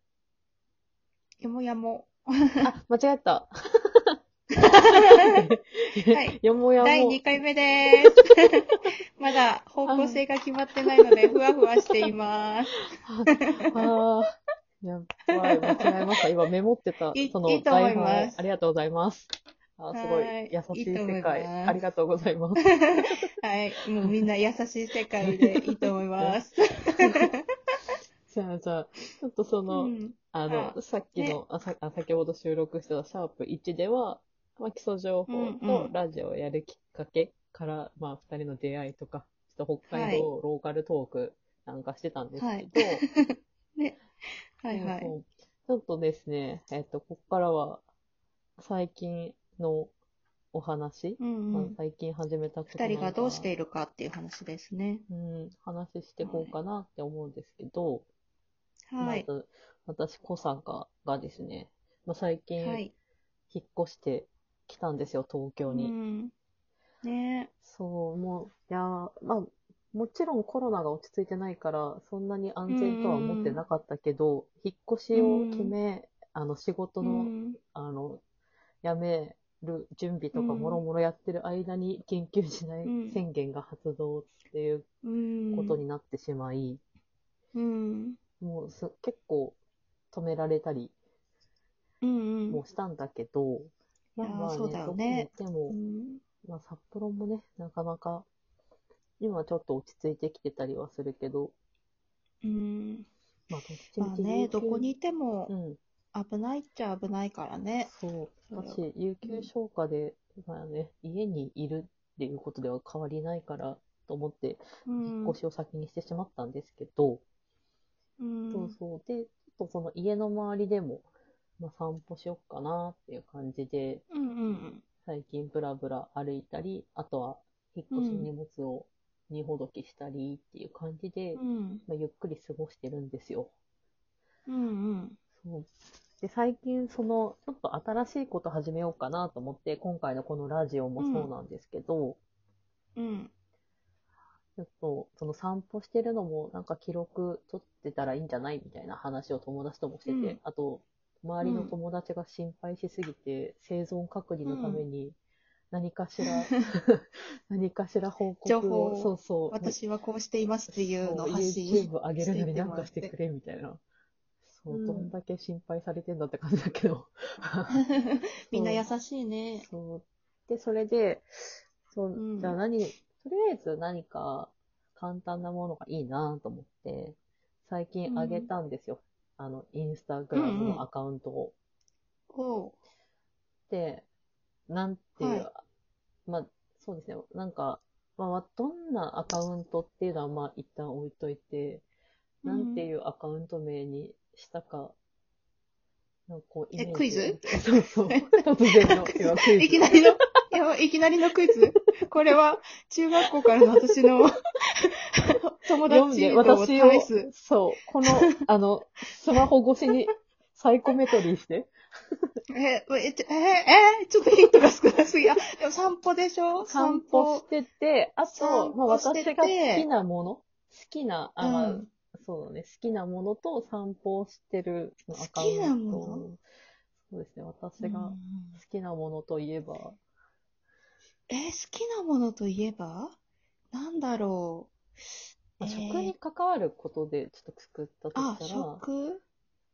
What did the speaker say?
よもやも。あ、間違えた。は い。よもやも。第2回目です。 まだ方向性が決まってないので、ふわふわしています。 ああ。やばい、間違えました。今メモってた、いそのい台本ありがとうございます。あすごい、優しい世界いい。ありがとうございます。 はい。もうみんな優しい世界でいいと思います。じゃあ、じゃあ、ちょっと その、うん、あのあ、さっきの、ね、あさ、先ほど収録してたシャープ1では、まあ、基礎情報とラジオをやるきっかけから、うんうん、まあ、二人の出会いとか、ちょっと北海道ローカルトークなんかしてたんですけど、はいね、 はいはいそうそう。ちょっとですね、えっ、と、ここからは、最近のお話、うんうん、最近始めたこと二人がどうしているかっていう話ですね。うん、話していこうかなって思うんですけど、はいはい、、まず、私、小坂がですね、まあ、最近、引っ越してきたんですよ、東京に。うんねそう、もう、いやまあ、もちろんコロナが落ち着いてないから、そんなに安全とは思ってなかったけど、引っ越しを決め、あの、仕事の、あの、辞める準備とかもろもろやってる間に、緊急事態宣言が発動っていうことになってしまい、うんもうす結構止められたりもしたんだけど、うんうん、まあまあ、ね、そうだよね。でも、うん、まあ札幌もね、なかなか、今ちょっと落ち着いてきてたりはするけど、うん。まあ、まあね、どこにいても、危ないっちゃ危ないからね。うん、そう。私、有給消化で、まあね、家にいるっていうことでは変わりないから、と思って、引っ越しを先にしてしまったんですけど、うん、そうそう。で、ちょっとその家の周りでも、まあ、散歩しよっかなっていう感じで、うんうん、最近ブラブラ歩いたり、あとは引っ越し荷物を荷ほどきしたりっていう感じで、うん、まあ、ゆっくり過ごしてるんですよ。うんうん、そうで最近、その、ちょっと新しいこと始めようかなと思って、今回のこのラジオもそうなんですけど、うん、うんちょっと、その散歩してるのも、なんか記録取ってたらいいんじゃないみたいな話を友達ともしてて、うん、あと、周りの友達が心配しすぎて、うん、生存確認のために、何かしら、 うん、何かしら報告情報そうそう。私はこうしていますっていうのを発信 YouTube 上げるのに何かしてくれみたいな。そう、どんだけ心配されてんだって感じだけど。 みんな優しいね。そう。で、それで、そう、じゃあ何、とりあえず何か簡単なものがいいなと思って、最近あげたんですよ。うん、あの、インスタグラムのアカウントを。うんうん、で、なんていう、はい、まあ、そうですね。なんか、まあ、どんなアカウントっていうのは、まあ、一旦置いといて、うん、なんていうアカウント名にしたか、なんかこう、イメージ。え、クイズそう そう。突然の、クイズ。いきなりの。 いや、いきなりのクイズ。これは、中学校からの 私の友達を試す。そう。この、あの、スマホ越しにサイコメトリーして。 え、え、え、え、ちょっとヒントが少なすぎ。あ、でも散歩でしょ散歩してて、あと、まあ、私が好きなもの好きな、あ、うん、そうだね。好きなものと散歩をしてる好きなものそうですね。私が好きなものといえば、うんえー、好きなものといえばなんだろう、えー。食に関わることでちょっと作ったとしたら。あ、食